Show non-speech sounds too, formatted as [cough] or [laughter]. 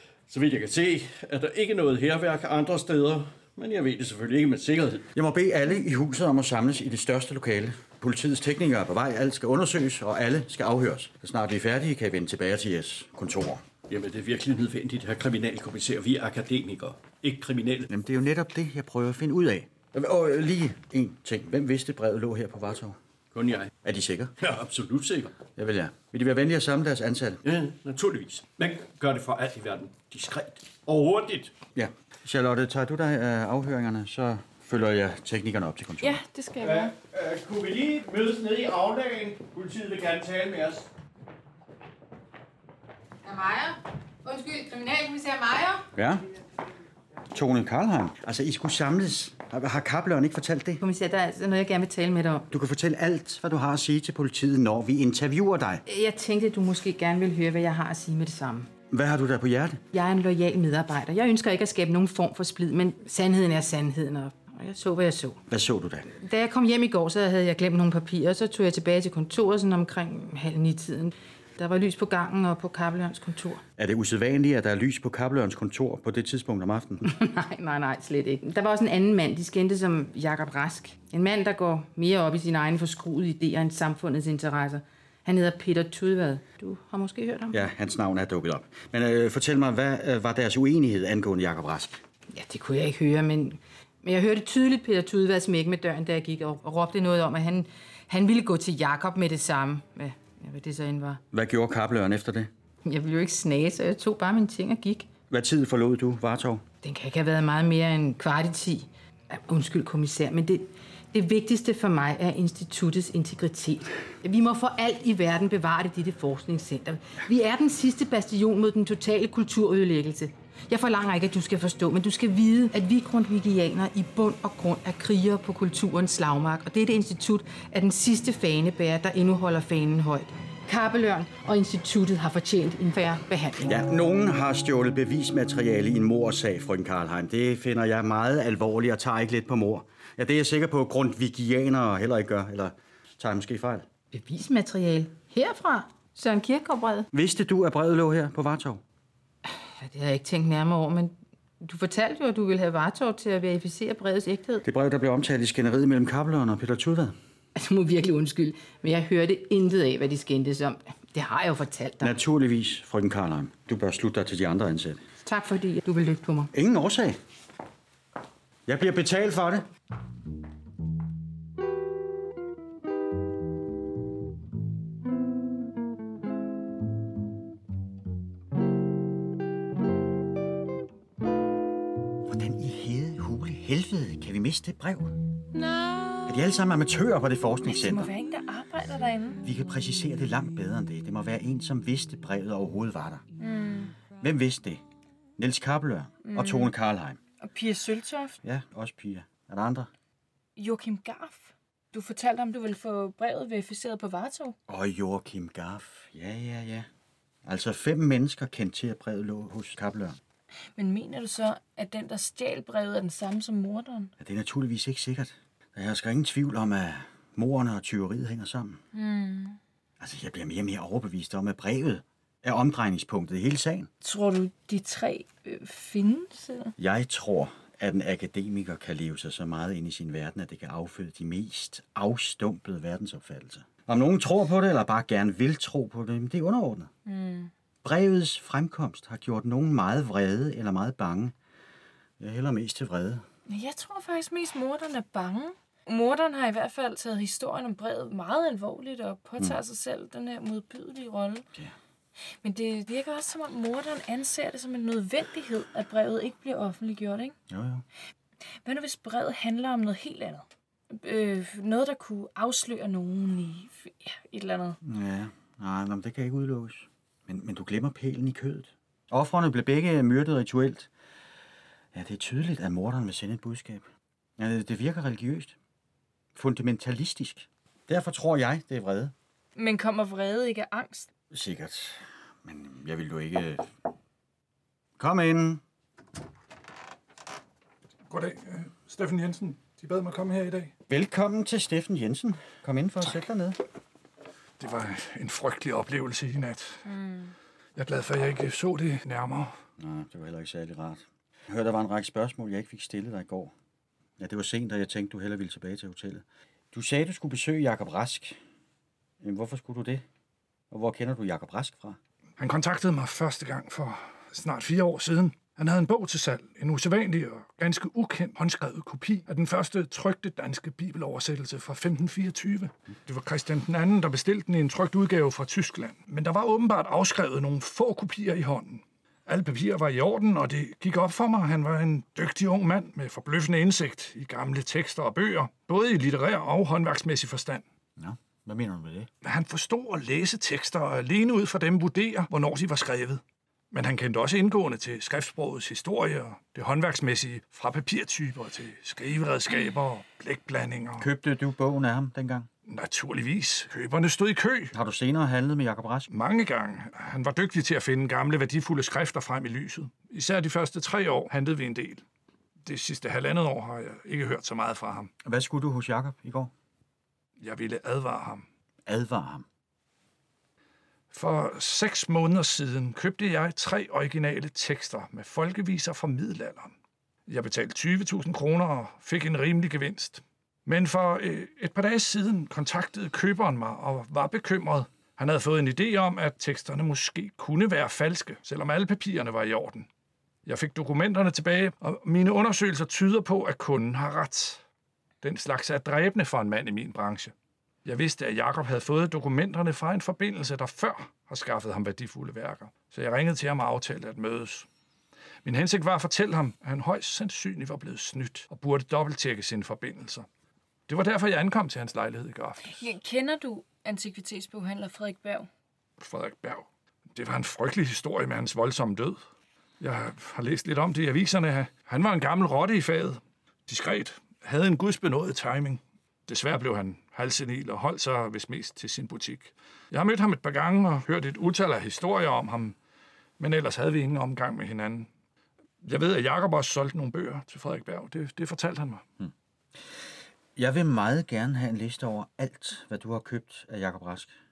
Så vidt jeg kan se, er der ikke noget herværk andre steder, men jeg ved det selvfølgelig ikke med sikkerhed. Jeg må bede alle i huset om at samles i det største lokale. Politiets teknikere er på vej, alt skal undersøges, og alle skal afhøres. Så snart vi er færdige, kan I vende tilbage til jeres kontor. Jamen, det er virkelig nødvendigt, herr kriminalkommissær. Vi er akademikere, ikke kriminelle. Jamen, det er jo netop det, jeg prøver at finde ud af. Og- Og øh, lige en ting. Hvem vidste, brevet lå her på Vartov? Kun jeg. Er de sikre? Jeg er absolut sikker. Jeg vil ja. Vil de være venlige at samle deres ansatte? Ja, naturligvis. Men gør det for alt i verden diskret og hurtigt. Ja. Charlotte, tager du dig af afhøringerne, så følger jeg teknikerne op til kontoret. Ja, det skal jeg være. Øh, kunne vi lige mødes nede i afdagen? Politiet vil gerne tale med os. Herr Meier? Undskyld, kriminalkommissær Meier? Ja. Tone Karlheim. Altså, I skulle samles. Har, har kapløren ikke fortalt det? Kommissær, der er altså noget, jeg gerne vil tale med dig om. Du kan fortælle alt, hvad du har at sige til politiet, når vi interviewer dig. Jeg tænkte, du måske gerne vil høre, hvad jeg har at sige med det samme. Hvad har du der på hjerte? Jeg er en lojal medarbejder. Jeg ønsker ikke at skabe nogen form for splid, men sandheden er sandheden, og og jeg så, hvad jeg så. Hvad så du da? Da jeg kom hjem i går, så havde jeg glemt nogle papirer, og så tog jeg tilbage til kontoret sådan omkring halv ni tiden. Der var lys på gangen og på Kappelørns kontor. Er det usædvanligt, at der er lys på kaplørens kontor på det tidspunkt om aftenen? [laughs] nej, nej, nej, slet ikke. Der var også en anden mand, de skændte som Jakob Rask. En mand, der går mere op i sine egne forskruede idéer end samfundets interesser. Han hedder Peter Tudvad. Du har måske hørt om ham? ja, hans navn er dukket op. Men øh, fortæl mig, hvad øh, var deres uenighed angående Jakob Rask? Ja, det kunne jeg ikke høre, men, men jeg hørte tydeligt Peter Tudvad smække med døren, da jeg gik og, og råbte noget om, at han, han ville gå til Jakob med det samme. Ja, ja, hvad det så end var. Hvad gjorde kapløren efter det? Jeg ville jo ikke snage, så jeg tog bare mine ting og gik. Hvad tid forlod du, Vartov? Den kan ikke have været meget mere end kvart i ti. Ja, Undskyld, kommissær, men det, det vigtigste for mig er instituttets integritet. Vi må for alt i verden bevare det dette forskningscenter. Vi er den sidste bastion mod den totale kulturødelæggelse. Jeg forlanger ikke, at du skal forstå, men du skal vide, at vi grundvigianere i bund og grund er krigere på kulturens slagmark, og dette institut er den sidste fanebærer, der endnu holder fanen højt. Kappeløren og instituttet har fortjent en færre behandling. Ja, nogen har stjålet bevismateriale i en morsag, frøken Karlheim. Det finder jeg meget alvorligt og tager ikke lidt på mor. Ja, det er jeg sikker på, at grundvigianere heller ikke gør, eller tager jeg måske fejl. Bevismateriale herfra? Søren Kierkegaard-brevet? Vidste du, at brevet lå her på Vartov? Ja, det har jeg ikke tænkt nærmere over, men du fortalte jo, at du ville have Vartov til at verificere brevets ægthed. Det brev, der blev omtalt i skænderiet mellem Kapleren og Peter Tudvad. [laughs] Altså, du må virkelig undskylde, men jeg hørte intet af, hvad de skændtes om. Det har jeg jo fortalt dig. Naturligvis, frøken Karlheim. Du bør slutte dig til de andre ansatte. Tak fordi du vil lytte på mig. Ingen årsag. Jeg bliver betalt for det. Hvordan i hede hule helvede kan vi miste det brev? Nej. Er de alle sammen amatører på det Det må forskningscenter? være en, der arbejder derinde. Vi kan præcisere det langt bedre end det. Det må være en, som vidste brevet overhovedet var der. Mm. Hvem vidste det? Niels Kappelør mm. og Tone Karlheim. Og Pia Søltoft, Ja, også piger. Er der andre? Joachim Garf. Du fortalte om, du ville få brevet verificeret på Vartov. Og Joachim Garf. Ja, ja, ja. Altså fem mennesker kendte til, at brevet lå hos Kaplør. Men mener du så, at den, der stjal brevet, er den samme som morderen? Ja, det er naturligvis ikke sikkert. Der hersker ingen tvivl om, at morerne og tyveriet hænger sammen. Mm. Altså, jeg bliver mere og mere overbevist om, at brevet er omdrejningspunktet i hele sagen. Tror du, de tre øh, findes? Eller? Jeg tror, at en akademiker kan leve sig så meget ind i sin verden, at det kan afføde de mest afstumpede verdensopfattelser. Om nogen tror på det, eller bare gerne vil tro på det, jamen, det er underordnet. Mm. Brevets fremkomst har gjort nogen meget vrede eller meget bange. Jeg hælder mest til vrede. Men jeg tror faktisk mest, morderen er bange. Morderen har i hvert fald taget historien om brevet meget alvorligt og påtager mm. sig selv den her modbydelige rolle. Ja. Men det virker også som om morderen anser det som en nødvendighed, at brevet ikke bliver offentliggjort, ikke? Jo, jo. Hvad nu hvis brevet handler om noget helt andet? Øh, noget, der kunne afsløre nogen i ja, et eller andet. Ja, nej, nå, men det kan ikke udelukkes. Men, men du glemmer pælen i kødet. Offrene blev begge myrdet rituelt. Ja, det er tydeligt, at morderen vil sende et budskab. Ja, det, det virker religiøst. Fundamentalistisk. Derfor tror jeg, det er vrede. Men kommer vrede ikke af angst? Sikkert. Men jeg vil jo ikke... Kom ind. Goddag, øh, Steffen Jensen. De bad mig komme her i dag. Velkommen til Steffen Jensen. Kom ind for at sætte dig ned. Det var en frygtelig oplevelse i nat. Mm. Jeg er glad for, at jeg ikke så det nærmere. Nej, det var heller ikke særlig rart. Jeg hørte, der var en række spørgsmål, jeg ikke fik stillet dig i går. Ja, det var sent, og jeg tænkte, du hellere ville tilbage til hotellet. Du sagde, du skulle besøge Jakob Rask. Jamen, hvorfor skulle du det? Og hvor kender du Jakob Rask fra? Han kontaktede mig første gang for snart fire år siden. Han havde en bog til salg, en usædvanlig og ganske ukendt håndskrevet kopi af den første trygte danske bibeloversættelse fra 1524. Det var Christian den anden, der bestilte den i en trygt udgave fra Tyskland. Men der var åbenbart afskrevet nogle få kopier i hånden. Alle papirer var i orden, og det gik op for mig, at han var en dygtig ung mand med forbløffende indsigt i gamle tekster og bøger, både i litterær og håndværksmæssig forstand. Nå, hvad mener du med det? Han forstod at læse tekster og alene ud fra dem vurdere, hvornår de var skrevet. Men han kendte også indgående til skriftsprogets historie og det håndværksmæssige fra papirtyper til skriveredskaber og blækblandinger. Købte du bogen af ham dengang? Naturligvis. Køberne stod i kø. Har du senere handlet med Jakob Rask? Mange gange. Han var dygtig til at finde gamle, værdifulde skrifter frem i lyset. Især de første tre år handlede vi en del. Det sidste halvandet år har jeg ikke hørt så meget fra ham. Hvad skulle du hos Jakob i går? Jeg ville advare ham. Advare ham. For seks måneder siden købte jeg tre originale tekster med folkeviser fra middelalderen. Jeg betalte 20.000 kroner og fik en rimelig gevinst. Men for øh, et par dage siden kontaktede køberen mig og var bekymret. Han havde fået en idé om, at teksterne måske kunne være falske, selvom alle papirerne var i orden. Jeg fik dokumenterne tilbage, og mine undersøgelser tyder på, at kunden har ret. Den slags er dræbende for en mand i min branche. Jeg vidste, at Jakob havde fået dokumenterne fra en forbindelse, der før har skaffet ham værdifulde værker, så jeg ringede til ham og aftalte at mødes. Min hensigt var at fortælle ham, at han højst sandsynligt var blevet snydt og burde dobbelttjekke sine forbindelser. Det var derfor, jeg ankom til hans lejlighed i går aftes. Ja, Kender du antikvitetsboghandler Frederik Berg? Frederik Berg. Det var en frygtelig historie med hans voldsomme død. Jeg har læst lidt om det i aviserne. Han var en gammel rotte i faget. Diskret. Havde en gudsbenået timing. Desværre blev han halsenil og holdt sig vist mest til sin butik. Jeg har mødt ham et par gange og hørt et utal af historier om ham, men ellers havde vi ingen omgang med hinanden. Jeg ved, at Jakob også solgte nogle bøger til Frederik Berg. Det, det fortalte han mig. Jeg vil meget gerne have en liste over alt, hvad du har købt af Jakob Rask.